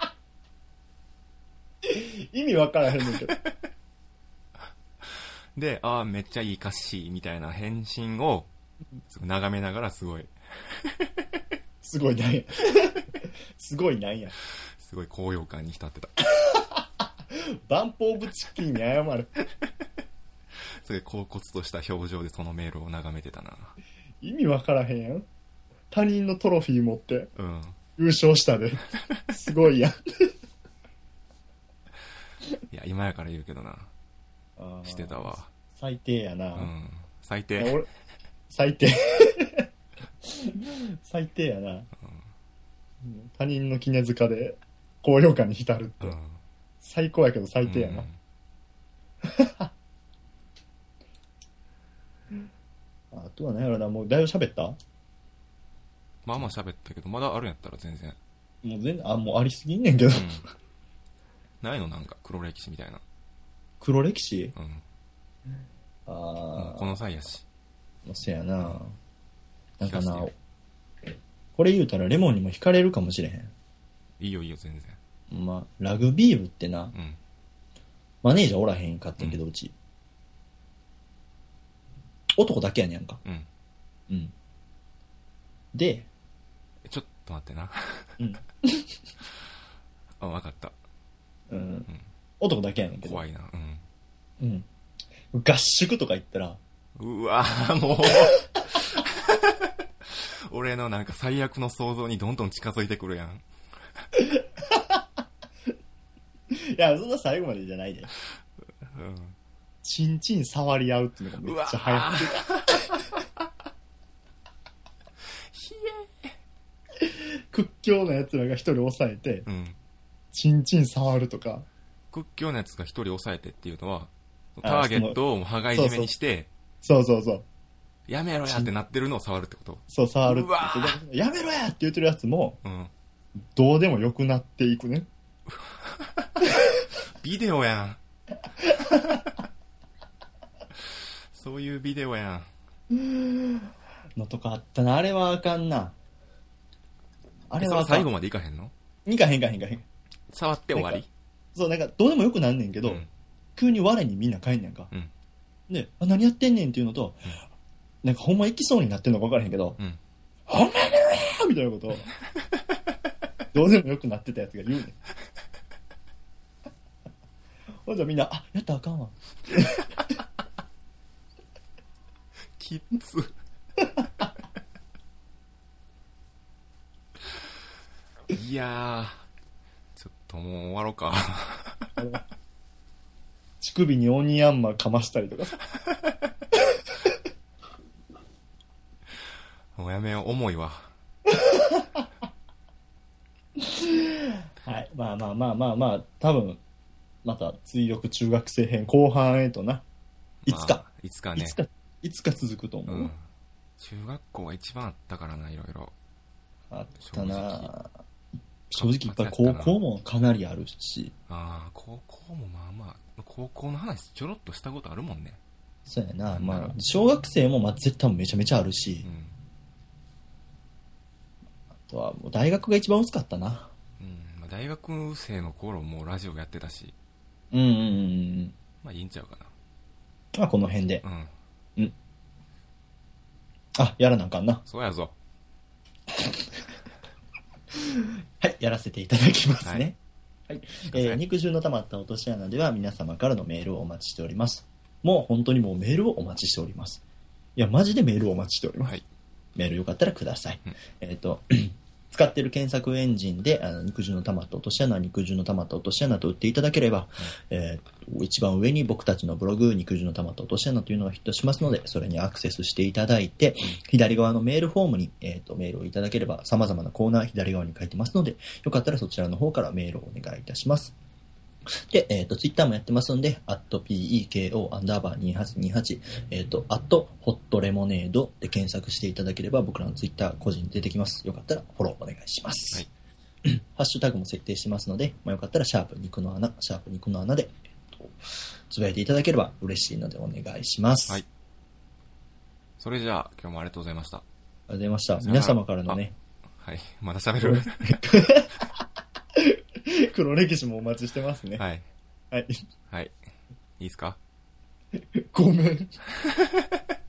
意味わからへんねんけど。で、ああ、めっちゃいい歌詞、みたいな返信を、眺めながらすごい、すごいなんや。すごいなんや。すごい高揚感に浸ってた。バンプオブチキンに謝る。すごい高骨とした表情でそのメールを眺めてたな。意味わからへんやん。他人のトロフィー持ってうん。優勝したで。すごいやん。いや、今やから言うけどな。してたわ。最低やな。うん。最いや低。俺最低 最低やな、他人の絹塚で高揚感に浸るって、うん。最高やけど最低やな、あとは何やろなもうだいぶ喋ったもまあまあ喋ったけど、まだあるんやったら全然。う全然あもうありすぎんねんけどうん。ないのなんか黒歴史みたいな。黒歴史うん。あもうあこの際やし。そやななん聞かかせてなよ。これ言うたらレモンにも惹かれるかもしれへいいよいいよ、全然。んまあラグビー部ってなうん。マネージャーおらへんかったんやけど、うち男だけやねんかうん。うんでえちょっと待ってな。うん あ、わかった。うん男だけやねんけど。怖いな。うん。うん。合宿とか行ったら、うわぁ、もう。 俺のなんか最悪の想像にどんどん近づいてくるやん。いや、そんな最後までじゃないで。うん。チンチン触り合うっていうのがめうっわちゃ流行っぁ。てひ屈強な奴らが一人抑えてえ。、うん。チンチン触るとか、屈強なやつが一人抑えてっていうのは、タあーゲットをもう羽交い締めにして、そうそうそう、やめろやってなってるのを触るってこと。そう触るってうわ言って、やめろやって言ってるやつも、うん。どうでもよくなっていくね。ビデオやん。 そういうビデオやん。のとかあったな。あれはあかんな。ああれれはあはかん最後までいかへんのいかへんいかへんいかへん。触って終わりそう、なんかどうでもよくなんねんけど、うん急に我にみんな帰んねんか。うんで、あ何やってんねんっていうのと、なんかほんま行きそうになってんのか分からへんけど、うんほんまにやみたいなこと をどうでもよくなってたやつが言うねん。 ほんじゃみんな、あ、やったらあかんわ。キッズいやーちょっともう終わろうか乳首にオニヤンマかましたり とかさ。もうやめよう重いわはい。まあまあまあまあまあ、多分、また追憶中学生編後半へとな。いつまかあ、いつかいねつか、いつか続くと思うう。ん中学校が一番あったからないろいろあったな正正直直いっぱい高校もかなりあるし、ああ高校もまあまあ高校の話ちょろっとしたことあるもんねそうやな、なまるあほ、ど小学生もまあ絶対めちゃめちゃあるしう、んあとはもう大学が一番薄かったな。うんまあ、大学生の頃もうラジオやってたしうんうんうんうん。まあいいんちゃうかまあこの辺で。なうんあ、やらなあかんな。そうやぞはい、やらせていただきますね。はい。くださいえー肉汁の溜まった落とし穴では皆様からのメールをお待ちしております。もう本当にもうメールをお待ちしております。いや、マジでメールをお待ちしております。はいメールよかったらください。うんえっ、と、 使ってる検索エンジンで、あの肉汁の溜まった落とし穴、肉汁の溜まった落とし穴と打っていただければ、えー一番上に僕たちのブログ、肉汁の溜まった落とし穴というのがヒットしますので、それにアクセスしていただいて、左側のメールフォームに、えー、とメールをいただければ、様々なコーナー左側に書いてますので、よかったらそちらの方からメールをお願いいたします。で、えっ、と、ツイッターもやってますんで、アット PEKO アンダーバー2828、えっ、と、アットホットレモネードで検索していただければ、僕らのツイッター個人に出てきます。よかったらフォローお願いします。はい ハッシュタグも設定してますので、まあ、よかったら、シャープ肉の穴、シャープ肉の穴で、えっと、つぶやいていただければ嬉しいのでお願いします。はいそれじゃあ今日もありがとうございましたありがとうございました。皆様からのね、はいまだ喋る黒歴史もお待ちしてますね。はいはい。はいいいですかごめん。